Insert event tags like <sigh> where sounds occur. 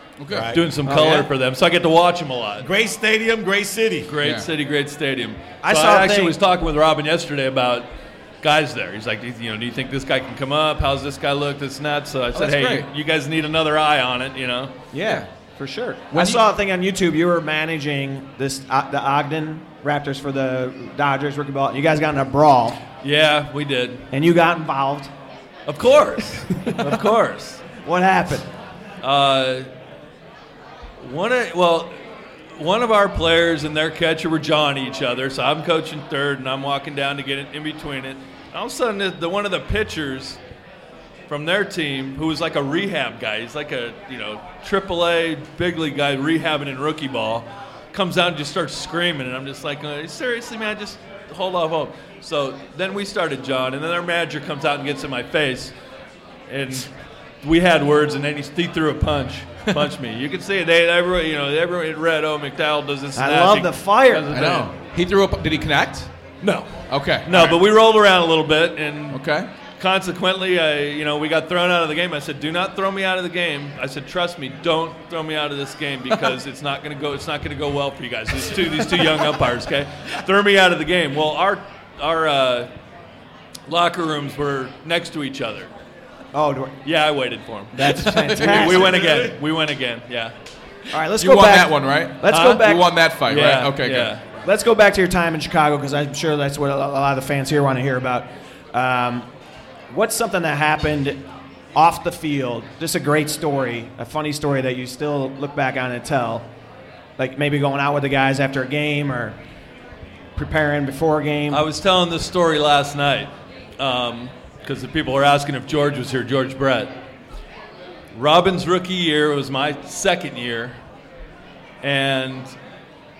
Okay. Right. Doing some Oh, color yeah? for them, so I get to watch them a lot. great stadium, great city. Great Yeah. city, great stadium. I So saw a actually thing- was talking with Robin yesterday about guys there. He's like, "Do you- you know, do you think this guy can come up? How's this guy look? This and that. Oh, So I said, that's hey, great. you guys need another eye on it. You know, Yeah, for sure. I When you- saw a thing on YouTube. You were managing this uh, the Ogden Raptors for the Dodgers rookie ball. You guys got in a brawl, yeah, we did. and you got involved. <laughs> Of course, of course. What happened? Uh, one of well, one of our players and their catcher were jawing each other. So I'm coaching third, and I'm walking down to get it in between it. All of a sudden, the, the one of the pitchers from their team, who was like a rehab guy, he's like a you know AAA big league guy rehabbing in rookie ball, comes out and just starts screaming, and I'm just like, uh, seriously, man, just hold off hope. So then we started John, and then our manager comes out and gets in my face, and we had words, and then he, he threw a punch, punched me. You can see it. They, everyone, you know, everyone in red. Oh, McDowell does this. and I that. love He- the fire. does I it know. He threw up. Did he connect? No, Okay. no, but we rolled around a little bit, and Okay. consequently, I, you know, we got thrown out of the game. I said, "Do not throw me out of the game." I said, "Trust me, don't throw me out of this game because it's not going to go. It's not going to go well for you guys. These two, these two young umpires, okay, threw me out of the game. Well, our our uh, locker rooms were next to each other. Oh, do I- Yeah, I waited for him. that's fantastic. <laughs> We went again. We went again. Yeah. All right, let's You go won back. that one, right? Let's Huh? go back. You won that fight, yeah. right? Okay, yeah. good. Let's go back to your time in Chicago because I'm sure that's what a a lot of the fans here want to hear about. Um, what's something that happened off the field? Just a great story, a funny story that you still look back on and tell. Like maybe going out with the guys after a game or preparing before a game. I was telling this story last night because the people are asking if George was here, George Brett. Robin's rookie year was my second year, and